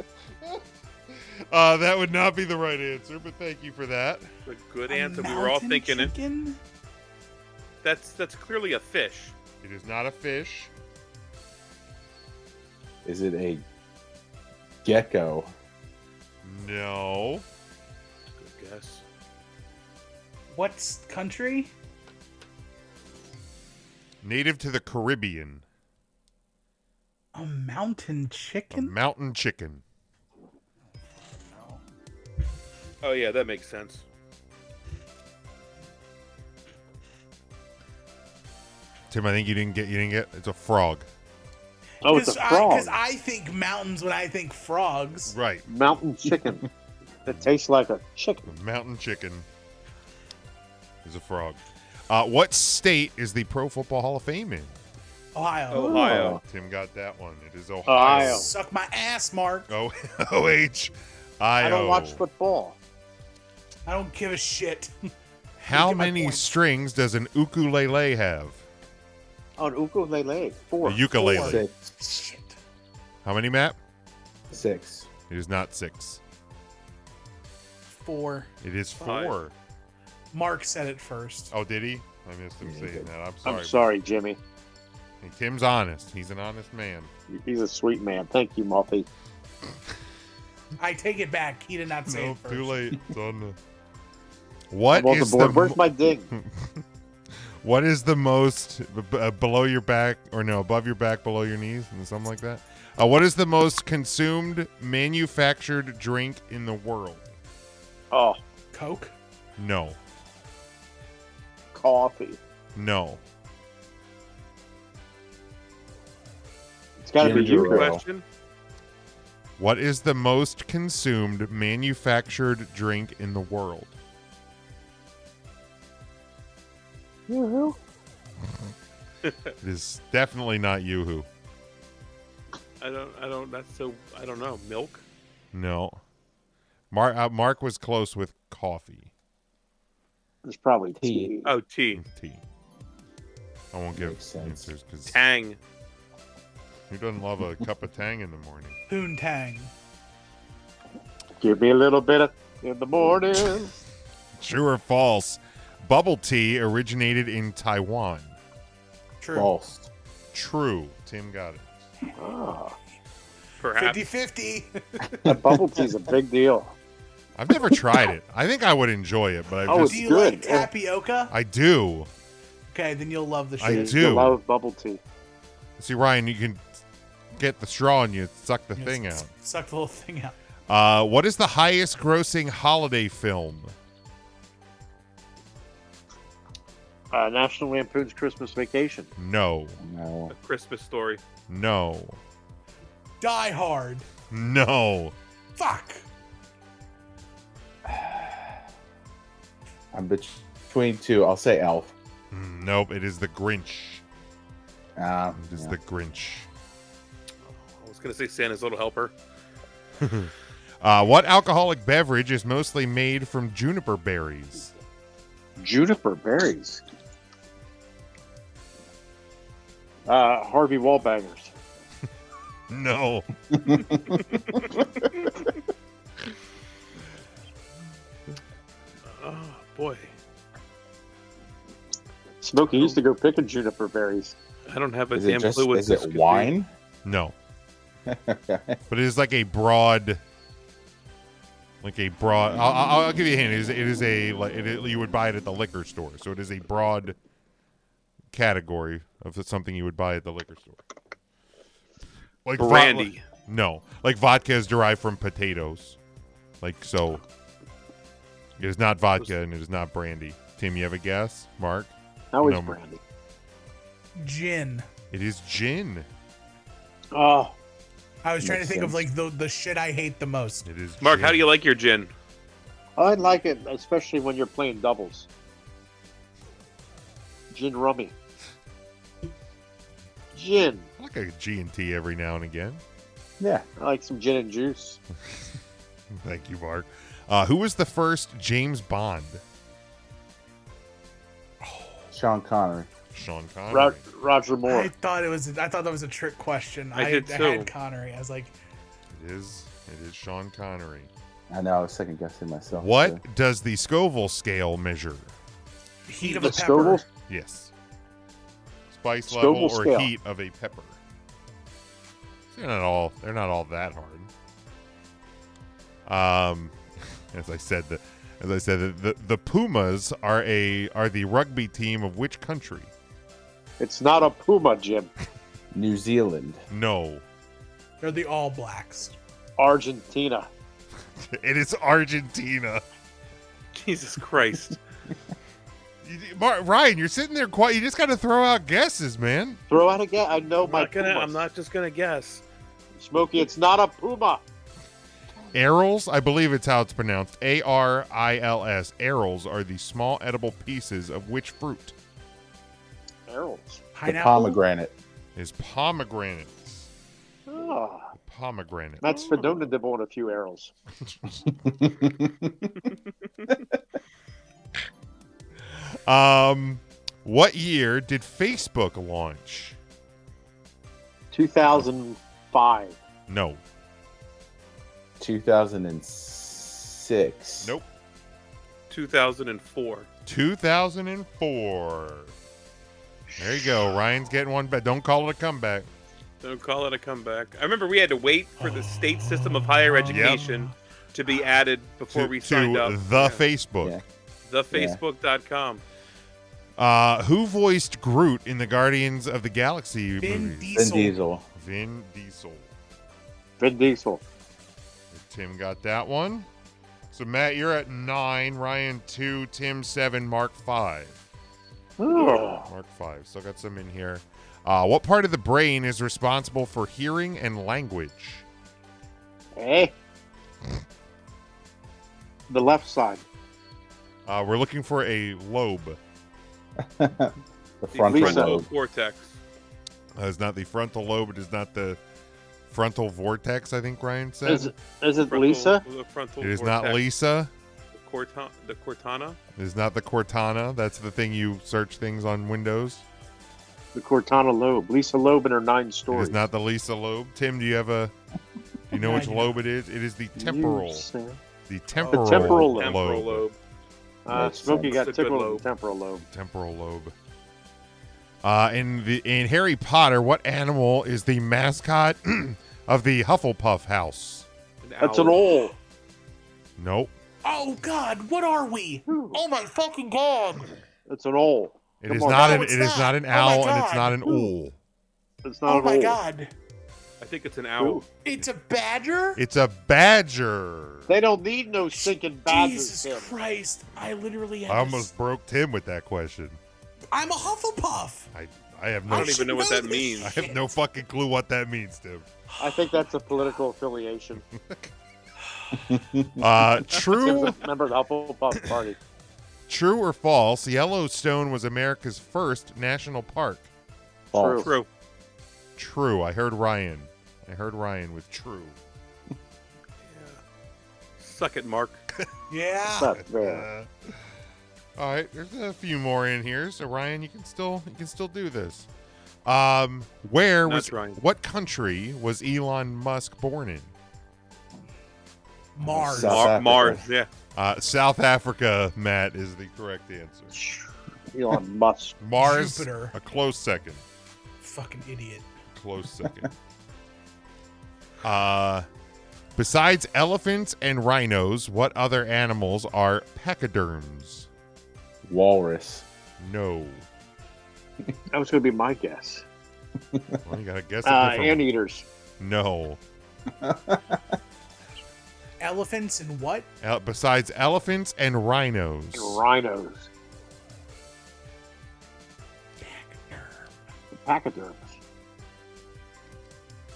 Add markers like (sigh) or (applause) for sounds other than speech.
Uh, that would not be the right answer, but thank you for that. That's a good answer. We were all thinking it. it. That's that's clearly a fish. It is not a fish. (laughs) Is it a gecko? No. Good guess. What country? Native to the Caribbean, A mountain a chicken? mountain chicken. Oh yeah, that makes sense. Tim, I think you didn't get. You didn't get. It's a frog. Oh, it's a frog. Because I, think mountains when I think frogs. Right. Mountain (laughs) chicken that tastes like a chicken. A mountain chicken is a frog. Uh, what state is the Pro Football Hall of Fame in? Oh. Ohio. Ohio. Tim got that one. It is Ohio. Ohio. Suck my ass, Mark. O (laughs) O H I O. I don't watch football. I don't give a shit. (laughs) How Get my many point. strings does an ukulele have? Oh, an ukulele. Four. A ukulele. Four. Six. shit. How many, Matt? Six. It is not six. Four. It is Five. four. Mark said it first. Oh, did he? I missed him Yeah, he saying did. that. I'm sorry. I'm sorry, Jimmy. Hey, Tim's honest. He's an honest man. He's a sweet man. Thank you, Muffy. I take it back. He did not say No, it first. too late. It's on the... What I'm off the is the, board. Where's mo- my ding? (laughs) What is the most b- b- uh, below your back, or no, above your back, below your knees, and something like that? Uh, what is the most consumed manufactured drink in the world? Oh, Coke? No, coffee. no. It's got to be Ginger you, ale. girl. Question. What is the most consumed manufactured drink in the world? Yoo-hoo. It is definitely not YooHoo. I don't. I don't. That's so. I don't know. Milk. No. Mark, uh, Mark was close with coffee. It's probably Tea. tea. Oh, tea. Tea. I won't give Makes sense. answers because Tang. who doesn't love a cup of tang in the morning? Poontang. Give me a little bit of in the morning. True or false? Bubble tea originated in Taiwan. True. False. True. Tim got it. Ah, Perhaps. 50 50. that bubble tea's a big deal. I've never tried it. I think I would enjoy it, but I Oh, just Do it's you good. like tapioca? I do. Okay, then you'll love the I shit. do. I love bubble tea. See, Ryan, you can get the straw and you suck the You know, thing s- out. s- Suck the whole thing out. Uh, what is the highest grossing holiday film? Uh, National Lampoon's Christmas Vacation. No. No. A Christmas story. No. Die hard. No. Fuck. I'm bet- between two. I'll say Elf. Mm, Nope. It is The Grinch. Uh, It is yeah. The Grinch. I was gonna say Santa's Little Helper. Uh, what alcoholic beverage is mostly made from juniper berries? Juniper berries. Uh, Harvey Wallbangers. No. Oh, Boy, Smokey used to go picking juniper berries. I don't have a Is damn it just clue what is this it could be. wine? No, okay. but it is like a broad, like a broad. I'll, I'll, I'll give you a hint. It is, it is a like it is, you would buy it at the liquor store, so it is a broad category of something you would buy at the liquor store. Like vo- Brandy. No, like vodka is derived from potatoes, like so. It is not vodka and it is not brandy. Tim, you have a guess? Mark, Always No. brandy. Gin. it is gin. Oh, I was trying Makes to think of like sense. the the shit I hate the most. It is. Mark, gin. how do you like your gin? (laughs) I like it, especially when you're playing doubles. Gin rummy. Gin. I like a G and T every now and again? Yeah. I like some gin and juice. (laughs) Thank you, Mark. Uh, who was the first James Bond? Sean Connery. Sean Connery. Rod- Roger I Moore. thought it was. I thought that was a trick question. I I, did I too. had Connery. I was like, It is. It is Sean Connery. I know. I was second guessing Oh, myself. What too. does the Scoville scale measure? heat of The a pepper. Scoville? Yes. Spice Scoville level or scale. heat of a pepper. They're not all. They're not all that hard. Um, (laughs) as I said, the as I said, the, the the Pumas are a are the rugby team of which country? It's not a puma, Jim. New Zealand. No, (laughs) They're the All Blacks. Argentina. it is Argentina. Jesus (laughs) Christ. You, Mar- Ryan, you're sitting there quiet. You just got to throw out guesses, man. Throw out again. I know I'm my not, gonna, pumas. I'm not just going to guess. Smokey, it's not a puma. Arils, I believe it's how it's pronounced. A R I L S. Arils are the small edible pieces of which fruit Arrows. The Pineapple. pomegranate. (laughs) is pomegranate. Oh, Pomegranate. Matt Spadona did own a few arrows. Um, what year did Facebook launch? 2005. No, 2006. Nope. 2004. 2004. There you go. Ryan's getting one, but don't call it a comeback. Don't call it a comeback. I remember we had to wait for the state system of higher Yep. education to be added before To- we signed to up. the Yeah. Facebook. Yeah. TheFacebook.com. Uh, who voiced Groot in the Guardians of the Galaxy Vin movies? Vin Diesel. Diesel. Vin Diesel. Vin Diesel. Tim got that one. So Matt, you're at nine. Ryan two. Tim seven. Mark five. Oh, Mark five. Still got some in here. Uh, what part of the brain is responsible for hearing and language? hey. Eh? The left side. Uh, we're looking for a lobe. Uh, The The frontal Lisa. lobe. cortex. Uh, it's not the frontal lobe. It is not the frontal vortex. I think Ryan said Is it, is it Frontal- Lisa? The frontal it is cortex. not Lisa. The, Corta- the Cortana. It is not the Cortana. That's the thing you search things on Windows. The Cortana Lobe. Lisa Lobe and her nine It stories. is not the Lisa lobe. Tim, do you have a? Do you know No, I which do lobe it is? It is the You temporal. say- The temporal. temporal lobe. Temporal lobe. Uh, Makes Smokey sense. got It's a good tickled in lobe. the temporal lobe. temporal lobe. Uh, in the in Harry Potter, what animal is the mascot (clears throat) of the Hufflepuff house? That's an owl. owl. Nope, Oh God, what are we? Oh my fucking God! It's an owl. it Come is on. not No, an it's it is not. not an Oh my owl and it's God. not an owl. It's Oh not an my owl. God! I think it's an owl. It's a badger. It's a badger. They don't need no stinking badgers. Jesus Tim. Christ! I literally. Had I to- almost broke Tim with that question. I'm a Hufflepuff. I I have I no don't even should know what that this means. I shit. have no fucking clue what that means, Tim. I think that's a political affiliation. Uh, true, Remember the Hufflepuff party? true or false? Yellowstone was America's first national park. False. True. True. I heard Ryan. I heard Ryan with true. Suck it, Mark. Yeah. That's fair. Uh, all right, there's a few more in here, so Ryan, you can still you can still do this. Um, where That's was Ryan. what country was Elon Musk born in? Mars. South Mar- Mars. Africa. Yeah. Uh, South Africa, Matt, is the correct answer. Elon Musk. Mars, Jupiter. a close second. Fucking idiot. Close second. (laughs) uh, besides elephants and rhinos, what other animals are pachyderms? Walrus. No. That was going to be my guess. Well, you gotta guess a Uh, different. anteaters. no. Elephants and what? El- besides elephants and rhinos, Rhinos. Pachyderms.